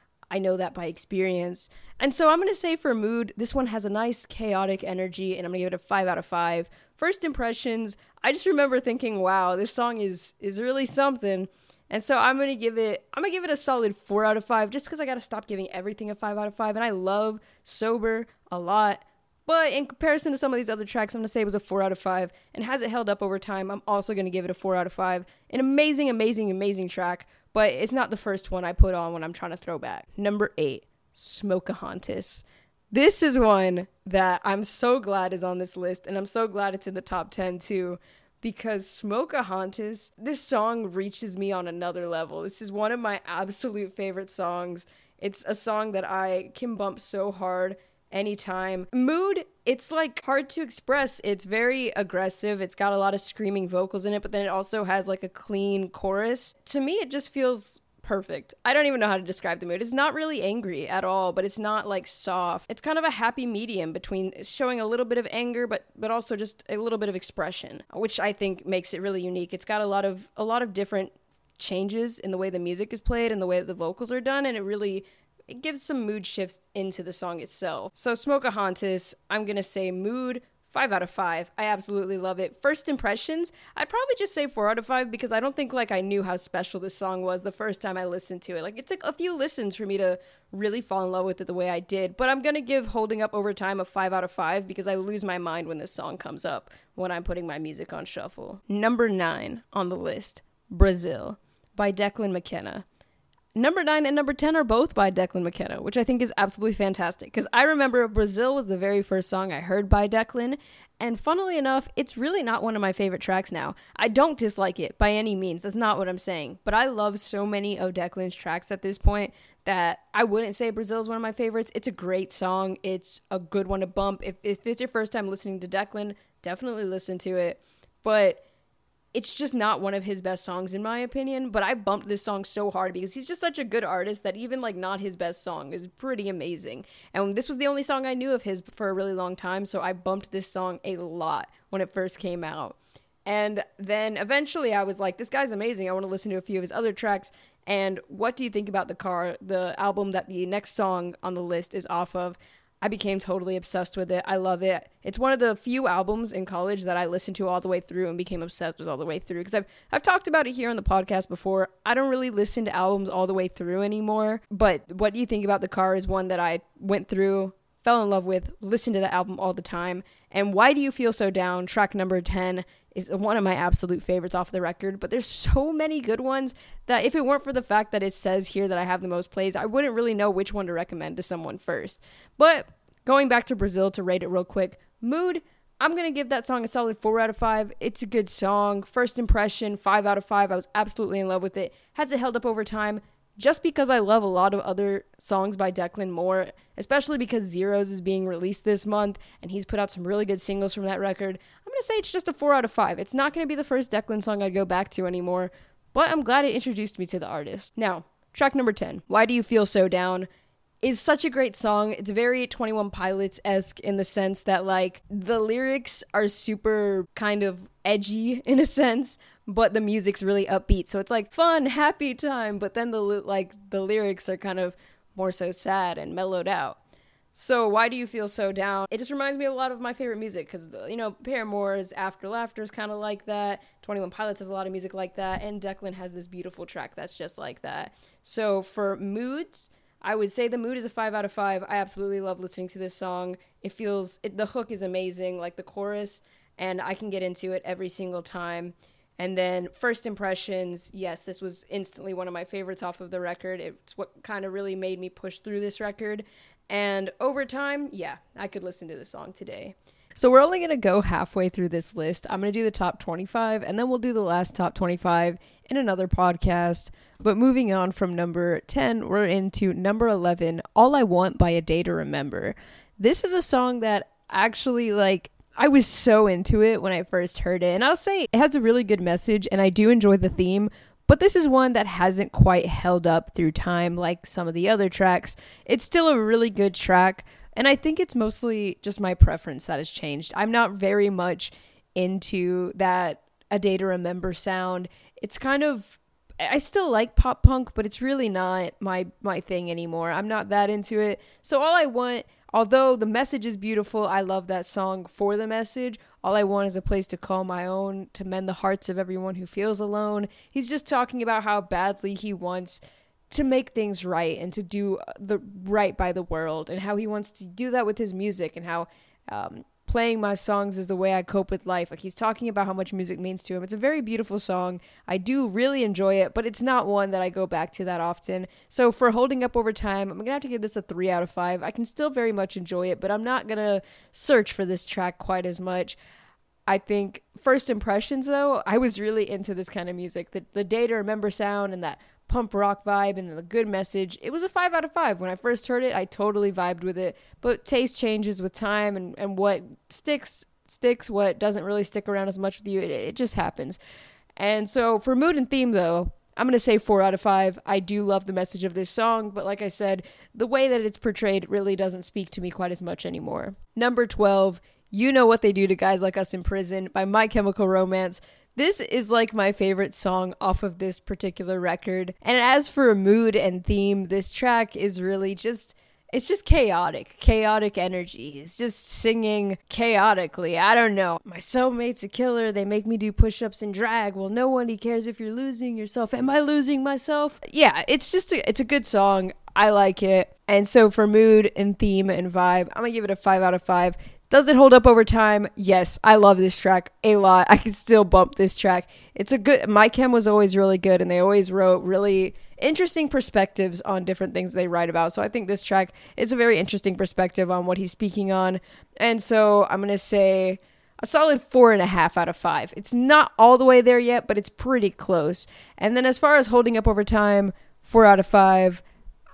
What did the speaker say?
I know that by experience. And so I'm going to say for mood, this one has a nice chaotic energy and I'm going to give it a 5 out of 5. First impressions, I just remember thinking, "Wow, this song is is really something." And so I'm to give it I'm to give it a solid 4 out of 5 just because I got to stop giving everything a 5 out of 5 and I love Sober a lot. But in comparison to some of these other tracks, I'm to say it was a 4 out of 5. And has it held up over time? I'm also to give it a 4 out of 5. An amazing, amazing, amazing track. But it's not the first one I put on when I'm trying to throw back. Number 8, Smokahontas. This is one that I'm so glad is on this list. And I'm so glad it's in the top 10 too. Because Smokahontas, this song reaches me on another level. This is one of my absolute favorite songs. It's a song that I can bump so hard anytime. Mood, it's like hard to express. It's very aggressive. It's got a lot of screaming vocals in it, but then it also has like a clean chorus. To me, it just feels perfect. I don't even know how to describe the mood. It's not really angry at all, but it's not like soft. It's kind of a happy medium between showing a little bit of anger but but also just a little bit of expression, which I think makes it really unique. It's got a lot of a lot of different changes in the way the music is played and the way that the vocals are done and it really it gives some mood shifts into the song itself. So Smokahontas, I'm going to say mood Five out of five. I absolutely love it. First impressions, I'd probably just say four out of five because I don't think like I knew how special this song was the first time I listened to it. Like it took a few listens for me to really fall in love with it the way I did. But I'm gonna give Holding Up Over Time a five out of five because I lose my mind when this song comes up when I'm putting my music on shuffle. Number nine on the list, Brazil by Declan McKenna. Number nine and number 10 are both by Declan McKenna, which I think is absolutely fantastic. Because I remember Brazil was the very first song I heard by Declan. And funnily enough, it's really not one of my favorite tracks now. I don't dislike it by any means. That's not what I'm saying. But I love so many of Declan's tracks at this point that I wouldn't say Brazil is one of my favorites. It's a great song. It's a good one to bump. If, if it's your first time listening to Declan, definitely listen to it. But it's just not one of his best songs in my opinion but i bumped this song so hard because he's just such a good artist that even like not his best song is pretty amazing. And this was the only song i knew of his for a really long time so i bumped this song a lot when it first came out. And then eventually i was like this guy's amazing. I want to listen to a few of his other tracks. And what do you think about the car the album that the next song on the list is off of I became totally obsessed with it. I love it. It's one of the few albums in college that I listened to all the way through and became obsessed with all the way through. Because I've I've talked about it here on the podcast before. I don't really listen to albums all the way through anymore. But what do you think about the car is one that I went through, fell in love with, listened to the album all the time. And why do you feel so down? Track number ten is one of my absolute favorites off the record, but there's so many good ones that if it weren't for the fact that it says here that I have the most plays, I wouldn't really know which one to recommend to someone first. But going back to Brazil to rate it real quick, mood, I'm going to give that song a solid 4 out of 5. It's a good song. First impression, 5 out of 5. I was absolutely in love with it. Has it held up over time? Just because I love a lot of other songs by Declan more, especially because Zeros is being released this month and he's put out some really good singles from that record, to say it's just a 4 out of 5. It's not going to be the first Declan song I'd go back to anymore, but I'm glad it introduced me to the artist. Now, track number 10, Why Do You Feel So Down? is such a great song. It's very 21 Pilots esque in the sense that, like, the lyrics are super kind of edgy in a sense, but the music's really upbeat. So it's like fun, happy time, but then the like the lyrics are kind of more so sad and mellowed out. So why do you feel so down? It just reminds me a lot of my favorite music because you know Paramore's After Laughter is kind of like that. Twenty One Pilots has a lot of music like that, and Declan has this beautiful track that's just like that. So for moods, I would say the mood is a five out of five. I absolutely love listening to this song. It feels it, the hook is amazing, like the chorus, and I can get into it every single time. And then first impressions, yes, this was instantly one of my favorites off of the record. It's what kind of really made me push through this record. And over time, yeah, I could listen to this song today. So we're only going to go halfway through this list. I'm going to do the top 25 and then we'll do the last top 25 in another podcast. But moving on from number 10, we're into number 11, All I Want by A Day to Remember. This is a song that actually like I was so into it when I first heard it. And I'll say it has a really good message and I do enjoy the theme, but this is one that hasn't quite held up through time like some of the other tracks. It's still a really good track, and I think it's mostly just my preference that has changed. I'm not very much into that a day to remember sound. It's kind of I still like pop punk, but it's really not my my thing anymore. I'm not that into it. So all I want Although the message is beautiful, I love that song for the message. All I want is a place to call my own, to mend the hearts of everyone who feels alone. He's just talking about how badly he wants to make things right and to do the right by the world, and how he wants to do that with his music, and how um, playing my songs is the way I cope with life. Like he's talking about how much music means to him. It's a very beautiful song. I do really enjoy it, but it's not one that I go back to that often. So for holding up over time, I'm gonna have to give this a three out of five. I can still very much enjoy it, but I'm not gonna search for this track quite as much. I think first impressions though, I was really into this kind of music. The the day to remember sound and that pump rock vibe and the good message. It was a five out of five. When I first heard it, I totally vibed with it. But taste changes with time and, and what sticks sticks, what doesn't really stick around as much with you. It, it just happens. And so for mood and theme though, I'm going to say four out of five. I do love the message of this song, but like I said, the way that it's portrayed really doesn't speak to me quite as much anymore. Number 12, You Know What They Do to Guys Like Us in Prison by My Chemical Romance. This is like my favorite song off of this particular record. And as for a mood and theme, this track is really just it's just chaotic, chaotic energy. It's just singing chaotically. I don't know. My soulmate's a killer. They make me do push ups and drag. Well, no nobody cares if you're losing yourself. Am I losing myself? Yeah, it's just a, it's a good song. I like it. And so for mood and theme and vibe, I'm gonna give it a five out of five. Does it hold up over time? Yes, I love this track a lot. I can still bump this track. It's a good. My chem was always really good, and they always wrote really interesting perspectives on different things they write about. So I think this track is a very interesting perspective on what he's speaking on. And so I'm to say a solid four and a half out of five. It's not all the way there yet, but it's pretty close. And then as far as holding up over time, four out of five,